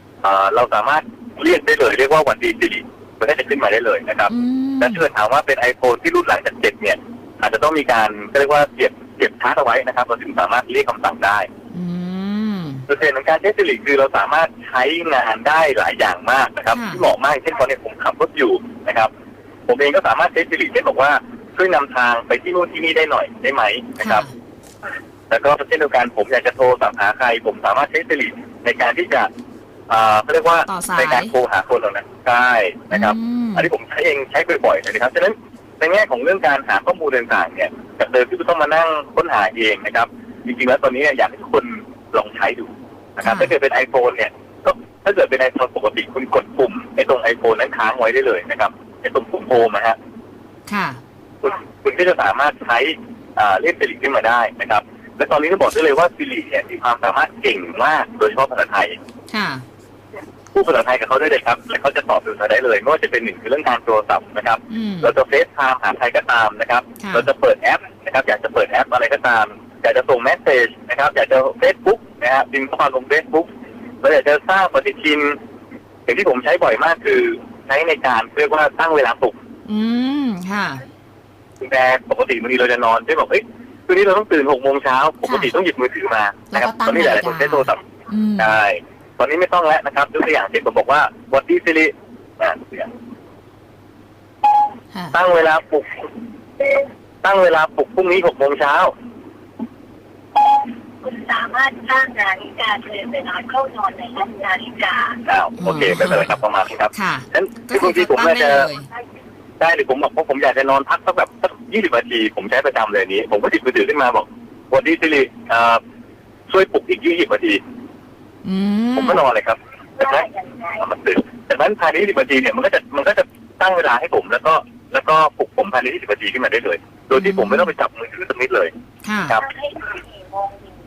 เอ่อเราสามารถเรียกได้เลยเรียกว่าวันดีสิริมันก็จะขึ้นมาได้เลยนะครับ อืม และถ้าเกิดถามว่าเป็น iPhone ที่รุ่นหลังจาก7เนี่ย อาจจะต้องมีการเรียกว่าเสียบ เสียบชาร์จเอาไว้นะครับ เราถึงสามารถเรียกคำสั่งได้อืมโดยเด่นของการใช้สิริคือเราสามารถใช้งานได้หลายอย่างมากนะครับค่ะ ที่เหมาะมากเช่นตอนนี้ผมขับรถอยู่นะครับ ผมเองก็สามารถใช้สิริได้บอกว่าช่วยนำทางไปที่นู่นที่นี่ได้หน่อยได้ไหมนะครับ แล้วก็เช่นเดียวกันผมอยากจะโทรสั่งหาใคร ผมสามารถใช้สิริในการที่จะอ่าเขาเรียกว่าต่อสาย ในการโทรหาคนเรานะใช่นะครับอืมอันนี้ผมใช้เองใช้บ่อยๆเลยนะครับ ฉะนั้นในแง่ของเรื่องการหาข้อมูลต่างๆเนี่ย จากเดิมที่ต้องมานั่งค้นหาเองนะครับ จริงๆแล้วตอนนี้เนี่ยอยากให้ทุกคนลองใช้ดูนะครับค่ะถ้าเกิดเป็น iPhone เนี่ยก็ถ้าเกิดเป็น iPhone ปกติคุณกดปุ่มไอ้ตรง iPhone นั้นค้างไว้ได้เลยนะครับไอ้ตรงปุ่มโฮมนะฮะค่ะคุณคุณก็จะสามารถใช้อ่าเรียกสิริขึ้นมาได้นะครับ และตอนนี้ก็บอกได้เลยว่าสิริเนี่ยมีความสามารถเก่งมากโดยเฉพาะภาษาไทยค่ะ พูดภาษาไทยกับเขาได้เลยครับและเขาจะตอบเป็นภาษาได้เลยไม่ว่าจะเป็นหนึ่งคือเรื่องการโทรศัพท์นะครับ อืม เราจะเฟซไทม์หาใครก็ตามนะครับ ค่ะ เราจะเปิดแอปนะครับ อยากจะเปิดแอปอะไรก็ตาม อยากจะส่งเมสเซจนะครับ อยากจะเฟซบุ๊กนะครับพิมพ์ข้อความลงเฟซบุ๊กเราอยากจะสร้างปฏิทินอย่างที่ผมใช้บ่อยมากคือใช้ในการเรียกว่าตั้งเวลาปลุกอืม ค่ะแต่ปกติบางทีเราจะนอนใช่บอกเฮ้ยคืนนี้เราต้องตื่นหกโมงเช้าปกติต้องหยิบมือถือมานะครับแล้วก็ตั้งตอนนี้หลายๆคนนาฬิกาใช้โทรศัพท์อืมใช่ ตอนนี้ไม่ต้องแล้วนะครับยกตัวอย่างเช่นผมบอกว่าวันดีซิลิอ่าเสียงค่ะตั้งเวลาปลุก ตั้งเวลาปลุกพรุ่งนี้หกโมงเช้าคุณสามารถสร้างนาฬิกาเรือนเวลาเข้านอนในแอปนาฬิกาอ้าวโอเคไม่เป็นไรครับประมาณนี้ครับค่ะฉะนั้นก็คืบาองทีผมตั้อางจได้จะเลยได้หรือผมบอกว่าผมอยากจะนอนพักสักแบบสักยี่สิบนาที ผมใช้ประจำเลยอันนี้ ผมก็ติดมือถือขึ้นมาบอกวันดีซิลิเอ่อช่วยปลุกอีกยี่สิบนาที อืมผมก็นอนเลยครับจากได้นั้นยังไงมันตื่นจากนั้นภายในยี่สิบนาทีเนี่ยมันก็จะมันก็จะตั้งเวลาให้ผมแล้วก็แล้วก็ปลุกผมภายในยี่สิบนาทีขึ้นมาได้เลย โดยที่ผมไม่ต้องไปจับมือถือสักนิดเลยค่ะครับให้สี่โมง